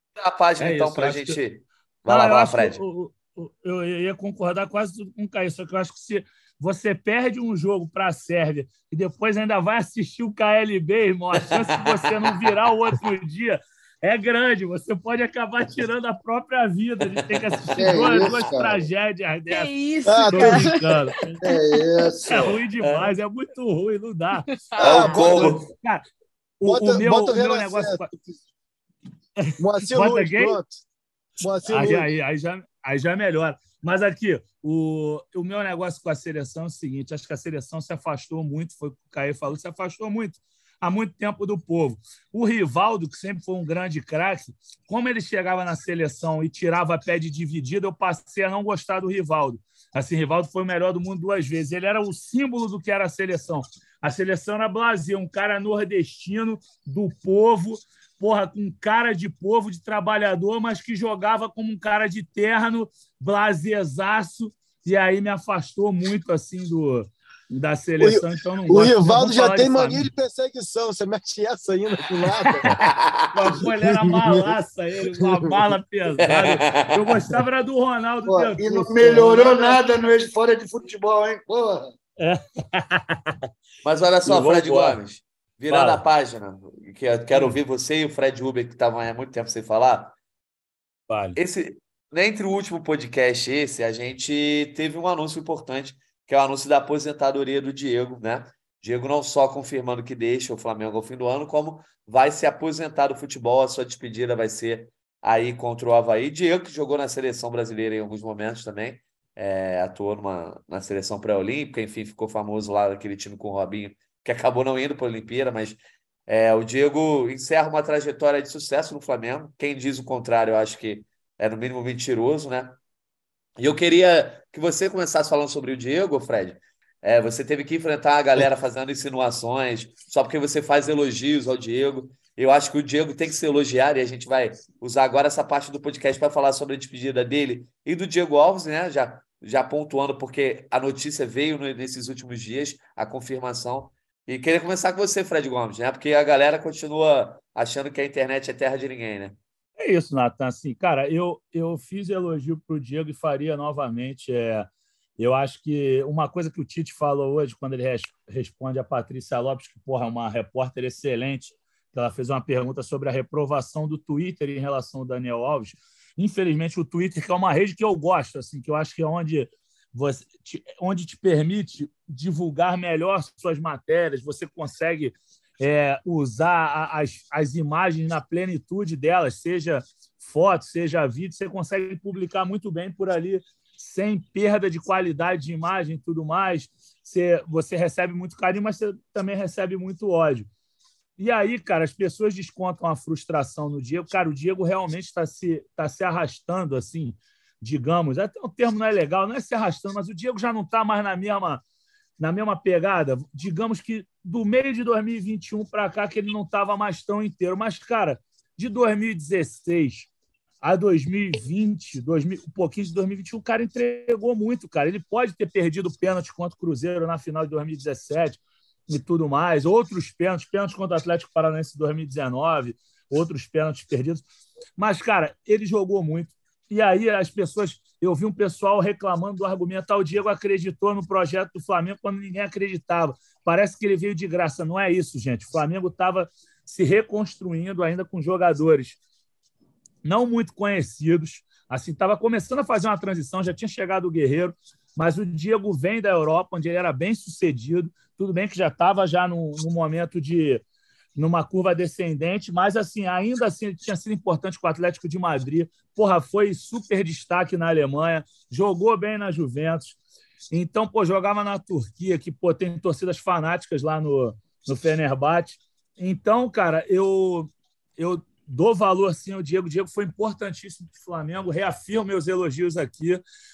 A página, é então, para a gente. Que... Vai lá, vai lá, Fred. Eu, eu, eu, ia concordar quase tudo com o Caio, só que eu acho que se você perde um jogo para a Sérvia e depois ainda vai assistir o KLB, irmão, a chance de você não virar o outro dia é grande. Você pode acabar tirando a própria vida. A gente tem que assistir é duas, isso, duas tragédias dessas. Que isso, ah, cara. É isso. É ruim demais, é, é muito ruim, não dá. Ah, bom. Cara, o, bota, o meu, o meu negócio. Moacir Luiz, pronto. Moacir aí, aí, aí, já, aí já melhora. Mas aqui, o, o meu negócio com a seleção é o seguinte: acho que a seleção se afastou muito, foi o que o Caio falou, se afastou muito. há muito tempo do povo. O Rivaldo, que sempre foi um grande craque, como ele chegava na seleção e tirava pé de dividida, eu passei a não gostar do Rivaldo. Assim, Rivaldo foi o melhor do mundo duas vezes. Ele era o símbolo do que era a seleção. A seleção era Brasil, um cara nordestino do povo, porra, com cara de povo, de trabalhador, mas que jogava como um cara de terno, blazezaço, e aí me afastou muito assim do, da seleção, o, então não O Rivaldo já tem de mania de perseguição, você mete essa ainda com nada. Mas, ele era malaça, ele, uma bala pesada. Eu gostava era do Ronaldo. Pô, e não melhorou nada no fora de futebol, hein? Porra. É. Mas olha só, Fred Gomes, virando Fala. a página, que eu quero ouvir você e o Fred Uber, que estavam há muito tempo sem falar. Vale. Esse, entre o último podcast e esse, a gente teve um anúncio importante que é o anúncio da aposentadoria do Diego, né? Diego não só confirmando que deixa o Flamengo ao fim do ano, como vai se aposentar do futebol, a sua despedida vai ser aí contra o Havaí. Diego, que jogou na seleção brasileira em alguns momentos também, é, atuou numa, na seleção pré-olímpica, enfim, ficou famoso lá naquele time com o Robinho, que acabou não indo para a Olimpíada, mas é, o Diego encerra uma trajetória de sucesso no Flamengo. Quem diz o contrário, eu acho que é no mínimo mentiroso, né? E eu queria que você começasse falando sobre o Diego, Fred. É, você teve que enfrentar a galera fazendo insinuações, só porque você faz elogios ao Diego. Eu acho que o Diego tem que se elogiar e a gente vai usar agora essa parte do podcast para falar sobre a despedida dele e do Diego Alves, né? Já, já pontuando, porque a notícia veio nesses últimos dias, a confirmação. E queria começar com você, Fred Gomes, né? Porque a galera continua achando que a internet é terra de ninguém, né? É isso, Nathan. Assim, cara, eu, eu fiz elogio para o Diego e faria novamente. É, eu acho que uma coisa que o Tite falou hoje, quando ele res, responde a Patrícia Lopes, que porra, é uma repórter excelente, que ela fez uma pergunta sobre a reprovação do Twitter em relação ao Daniel Alves. Infelizmente, o Twitter, que é uma rede que eu gosto, assim, que eu acho que é onde você, te, onde te permite divulgar melhor suas matérias, você consegue é, usar as, as imagens na plenitude delas, seja foto, seja vídeo, você consegue publicar muito bem por ali, sem perda de qualidade de imagem e tudo mais. Você, você recebe muito carinho, mas você também recebe muito ódio. E aí, cara, as pessoas descontam a frustração no Diego. Cara, o Diego realmente está se, tá se arrastando, assim, digamos. Até o termo não é legal, não é se arrastando, mas o Diego já não está mais na mesma na mesma pegada, digamos que do meio de 2021 para cá que ele não estava mais tão inteiro. Mas, cara, de 2016 a 2020, 2000, um pouquinho de 2021, o cara entregou muito, cara. Ele pode ter perdido pênalti contra o Cruzeiro na final de 2017 e tudo mais, outros pênaltis, pênaltis contra o Atlético Paranaense em 2019, outros pênaltis perdidos. Mas, cara, ele jogou muito. E aí as pessoas eu vi um pessoal reclamando do argumento, ah, o Diego acreditou no projeto do Flamengo quando ninguém acreditava. Parece que ele veio de graça. Não é isso, gente. O Flamengo estava se reconstruindo ainda com jogadores não muito conhecidos. Assim, estava começando a fazer uma transição, já tinha chegado o Guerreiro, mas o Diego vem da Europa, onde ele era bem sucedido. Tudo bem que já estava já no, no momento de numa curva descendente, mas assim, ainda assim tinha sido importante com o Atlético de Madrid. Porra, foi super destaque na Alemanha, jogou bem na Juventus. Então, pô, jogava na Turquia, que pô, tem torcidas fanáticas lá no, no Fenerbahçe. Então, cara, eu eu dou valor sim ao Diego. O Diego foi importantíssimo para o Flamengo. Reafirmo meus elogios aqui.